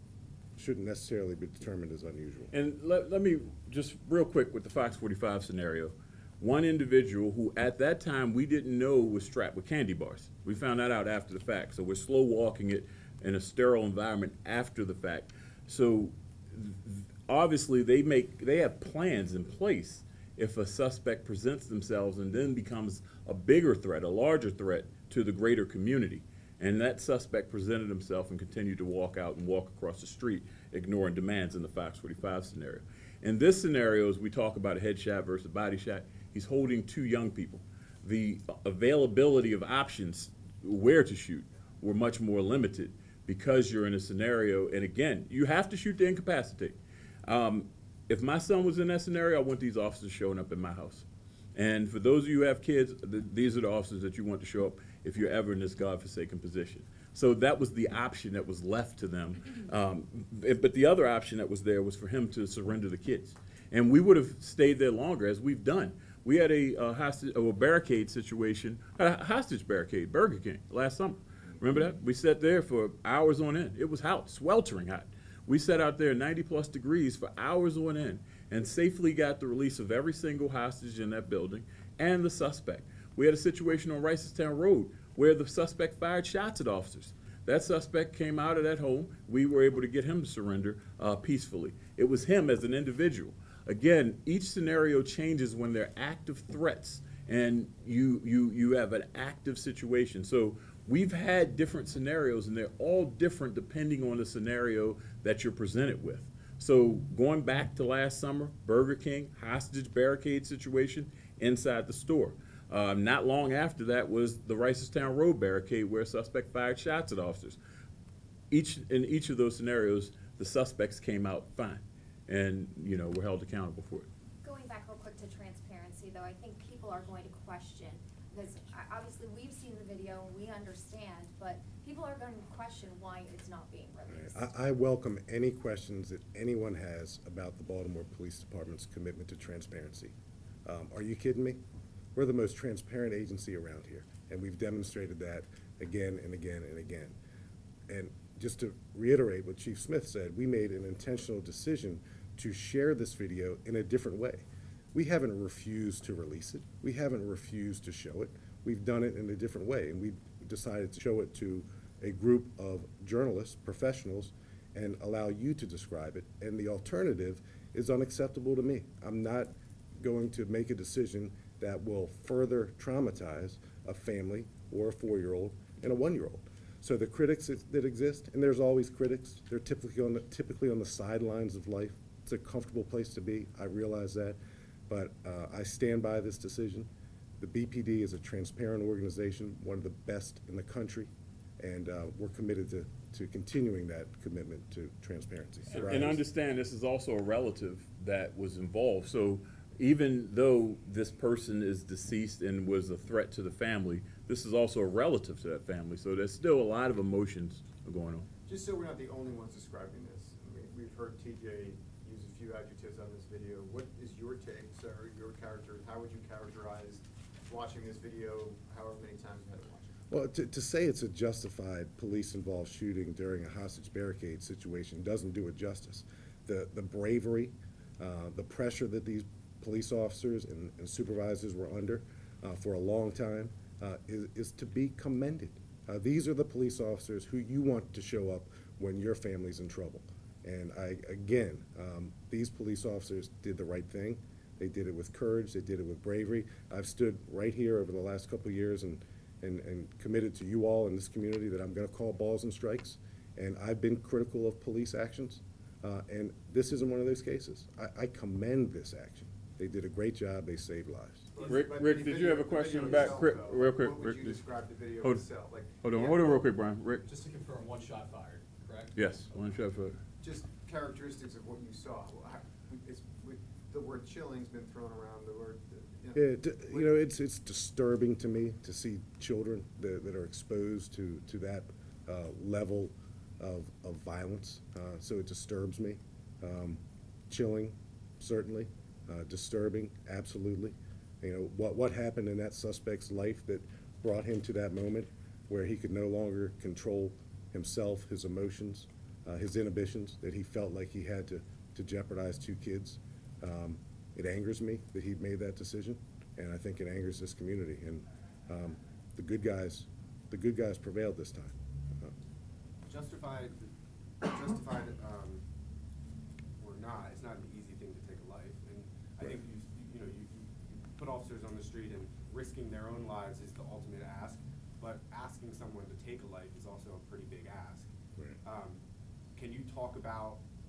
shouldn't necessarily be determined as unusual. And let, let me, just real quick with the Fox forty-five scenario. One individual who at that time we didn't know was strapped with candy bars. We found that out after the fact, so we're slow walking it in a sterile environment after the fact. So obviously, they make, they have plans in place if a suspect presents themselves and then becomes a bigger threat, a larger threat to the greater community. And that suspect presented himself and continued to walk out and walk across the street, ignoring demands in the Fox 45 scenario. In this scenario, as we talk about a headshot versus a body shot, he's holding two young people. The availability of options where to shoot were much more limited because you're in a scenario, and again, you have to shoot to incapacitate. Um, if my son was in that scenario, I want these officers showing up in my house. And for those of you who have kids, th- these are the officers that you want to show up if you're ever in this godforsaken position. So that was the option that was left to them. Um, but the other option that was there was for him to surrender the kids. And we would have stayed there longer, as we've done. We had a, hostage, a barricade situation, a hostage barricade, Burger King, last summer. Remember that? We sat there for hours on end. It was hot, sweltering hot. We sat out there 90 plus degrees for hours on end and safely got the release of every single hostage in that building and the suspect. We had a situation on Reisterstown Road where the suspect fired shots at officers. That suspect came out of that home. We were able to get him to surrender uh, peacefully. It was him as an individual. Again, each scenario changes when they're active threats and you, you, you have an active situation. So we've had different scenarios and they're all different depending on the scenario that you're presented with. So going back to last summer, Burger King hostage barricade situation inside the store. Um, not long after that was the Reisterstown Road barricade where a suspect fired shots at officers. Each in each of those scenarios, the suspects came out fine, and you know were held accountable for it. Going back real quick to transparency, though, I think people are going to question, because obviously, we've seen the video and we understand, but people are going to question why it's not being released. I, I welcome any questions that anyone has about the Baltimore Police Department's commitment to transparency. Um, are you kidding me? We're the most transparent agency around here, and we've demonstrated that again and again and again. And just to reiterate what Chief Smith said, we made an intentional decision to share this video in a different way. We haven't refused to release it. We haven't refused to show it. We've done it in a different way, and we decided to show it to a group of journalists, professionals, and allow you to describe it. And the alternative is unacceptable to me. I'm not going to make a decision that will further traumatize a family or a four-year-old and a one-year-old. So the critics that that exist, and there's always critics, they're typically on the, typically on the sidelines of life. It's a comfortable place to be, I realize that, but uh, I stand by this decision. The BPD is a transparent organization, one of the best in the country, and uh, we're committed to, to continuing that commitment to transparency. And understand, this is also a relative that was involved, so even though this person is deceased and was a threat to the family, this is also a relative to that family, so there's still a lot of emotions going on. Just so we're not the only ones describing this, I mean, we've heard TJ use a few adjectives on this video. What is your take, sir, your character, how would you characterize watching this video however many times you had to watch it. Well, to, to say it's a justified police-involved shooting during a hostage barricade situation doesn't do it justice. The, the bravery, uh, the pressure that these police officers and and supervisors were under uh, for a long time uh, is, is to be commended. Uh, These are the police officers who you want to show up when your family's in trouble. And I, again, um, these police officers did the right thing. They did it with courage, they did it with bravery. I've stood right here over the last couple of years and, and, and committed to you all in this community that I'm gonna call balls and strikes. And I've been critical of police actions, uh, and this isn't one of those cases. I, I commend this action. They did a great job, they saved lives. Rick- Rick, the did you have a question back? itself, Quick- though, real quick, What would Rick, you describe the video Hold- itself? Like, Hold on, yeah, hold on real quick, Brian. Rick? Just to confirm, one shot fired, correct? Yes, one shot for, Just characteristics of what you saw. Well, how- It's, we- the word chilling's been thrown around, the word, you know. You know, it's, it's disturbing to me to see children that, that are exposed to, to that, uh, level of, of violence, uh, so it disturbs me. Um, Chilling, certainly, uh, disturbing, absolutely. You know, what, what happened in that suspect's life that brought him to that moment where he could no longer control himself, his emotions, uh, his inhibitions, that he felt like he had to, to jeopardize two kids. Um, It angers me that he made that decision, and I think it angers this community. And um, the good guys, the good guys prevailed this time. Uh, Justified, justified, um, or not, it's not an easy thing to take a life. And I think you, you know, you, you you put officers on the street and risking their own lives is the ultimate ask, but asking someone to take a life is also a pretty big ask. Right. Um, can you talk about